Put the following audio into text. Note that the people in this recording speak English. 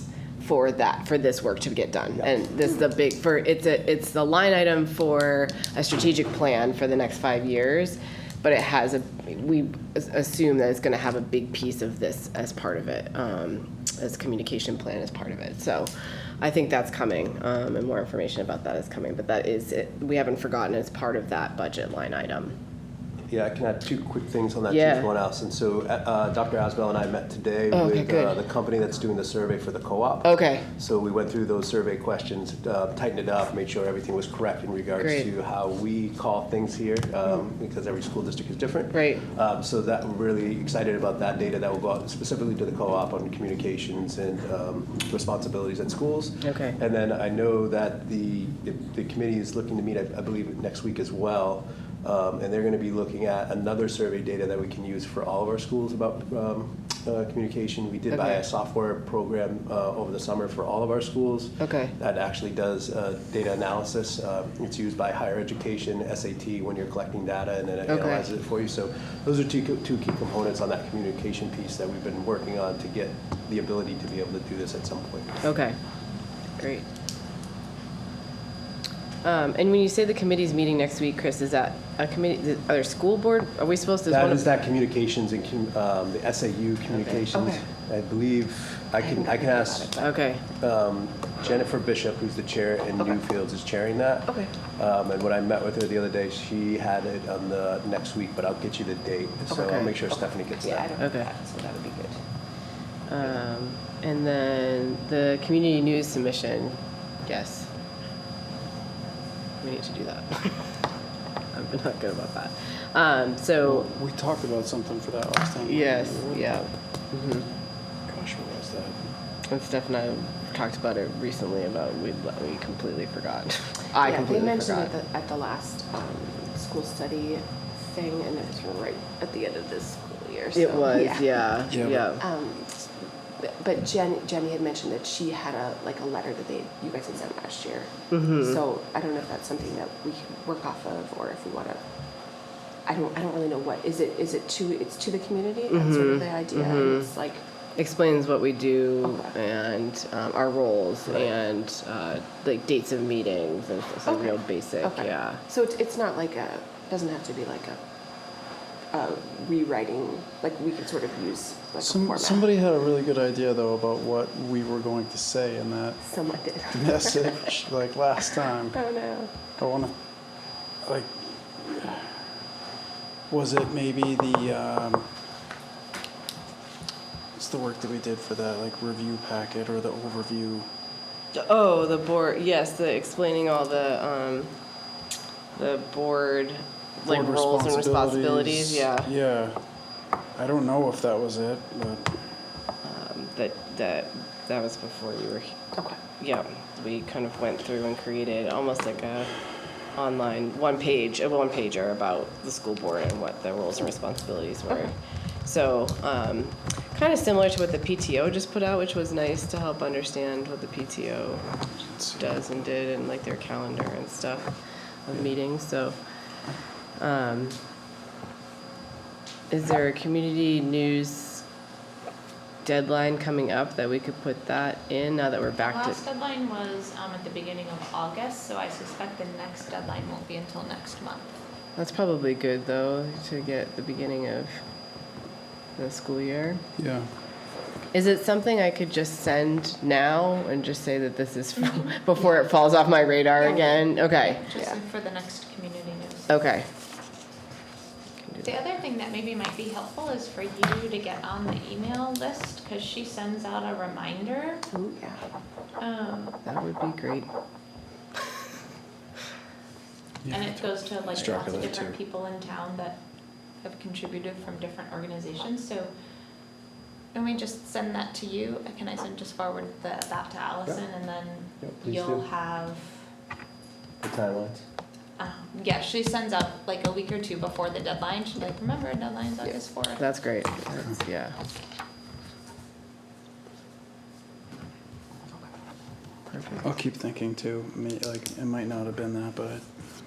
for that, for this work to get done. And this is a big, for, it's a, it's the line item for a strategic plan for the next five years, but it has a, we as- assume that it's gonna have a big piece of this as part of it, um, as communication plan as part of it. So I think that's coming, um, and more information about that is coming, but that is, it- we haven't forgotten, it's part of that budget line item. Yeah, I can add two quick things on that Yeah. Oh, too, someone else. And so uh, uh, Dr. Asbell and I met today Okay, with uh, good. the company that's doing the survey for the co-op. Okay. So we went through those survey questions, uh, tightened it up, made sure everything was correct in regards Great. Mm. to how we call things here, um, because every school district is different. Right. Um, So that, we're really excited about that data that will go out specifically to the co-op on communications and um, responsibilities at schools. Okay. And then I know that the, the- the committee is looking to meet, I I believe, next week as well. Um, And they're going to be looking at another survey data that we can use for all of our schools about um, uh, communication. We did buy Okay. a software program uh, over the summer for all of our schools. Okay. That actually does uh, data analysis. Uh, It's used by higher education, SAT, when you're collecting data and then it Okay. analyzes it for you. So those are two, co- two key components on that communication piece that we've been working on to get the ability to be able to do this at some point. Okay, great. Um, and when you say the committee's meeting next week, Chris, is that a committee, are there school board, are we supposed to? That is that communications and com- um, the SAU communications. I believe, I can, I can ask Okay, um, Jennifer Bishop, who's the chair in Newfields, is chairing that. Okay. Um, And when I met with her the other day, she had it on the next week, but I'll get you the date. So Okay. I'll make sure Stephanie gets Yeah, I that. don't know Okay. that, so that would be good. um, and then the community news submission, yes. We need to do that. I'm not good about that. Um, so, We talked about something for that last time. yes, yeah. Gosh, what was that? And Steph and I talked about it recently about we, we completely forgot. I Yeah, completely forgot. They mentioned it at the, at the last um, school study thing, and it was right at the end of this school year. So, It was, yeah, Yeah. yeah. Um, but- but Jen, Jenny had mentioned that she had a like a letter that they you guys had sent last year. Mm-hmm. So I don't know if that's something that we can work off of, or if we want to. I don't. I don't really know what is it. Is it to? It's to the community. That's Mm-hmm. sort of the idea. And it's like Explains what we do Okay. and um, our roles and uh, like dates of meetings and stuff, so Okay. real basic, Okay. yeah. So it's, it's not like a, doesn't have to be like a, a rewriting, like we could sort of use like a Some, format. somebody had a really good idea though about what we were going to say in that Someone did. message like last time. Oh no. I want to, like, was it maybe the, um, it's the work that we did for that like review packet or the overview? Oh, the board, yes, the explaining all the, um, the board, like board roles and responsibilities, yeah. Yeah. I don't know if that was it, but Um, That, that, that was before you were, he- Okay. yeah, we kind of went through and created almost like a online one page, a one pager about the school board and what their roles and responsibilities were. So, um, kind of similar to what the PTO just put out, which was nice to help understand what the PTO does and did and like their calendar and stuff of meetings. So, um, is there a community news deadline coming up that we could put that in now that we're back to? Last deadline was um, at the beginning of August, so I suspect the next deadline won't be until next month. That's probably good though to get the beginning of the school year. yeah. Is it something I could just send now and just say that this is before it falls off my radar again? Okay. Just Yeah. for the next community news. Okay. The other thing that maybe might be helpful is for you to get on the email list because she sends out a reminder. Ooh, yeah. Um, That would be great. and it goes to like lots Struck of with it, different too. people in town that have contributed from different organizations. So let me just send that to you. Can I send just forward the, that to Allison and then Yeah, please you'll do. have The timelines. Um, yeah, she sends out like a week or two before the deadline. She's like, remember, deadline's August fourth. That's great. That's, yeah. Perfect. I'll keep thinking too. May, like it might not have been that, but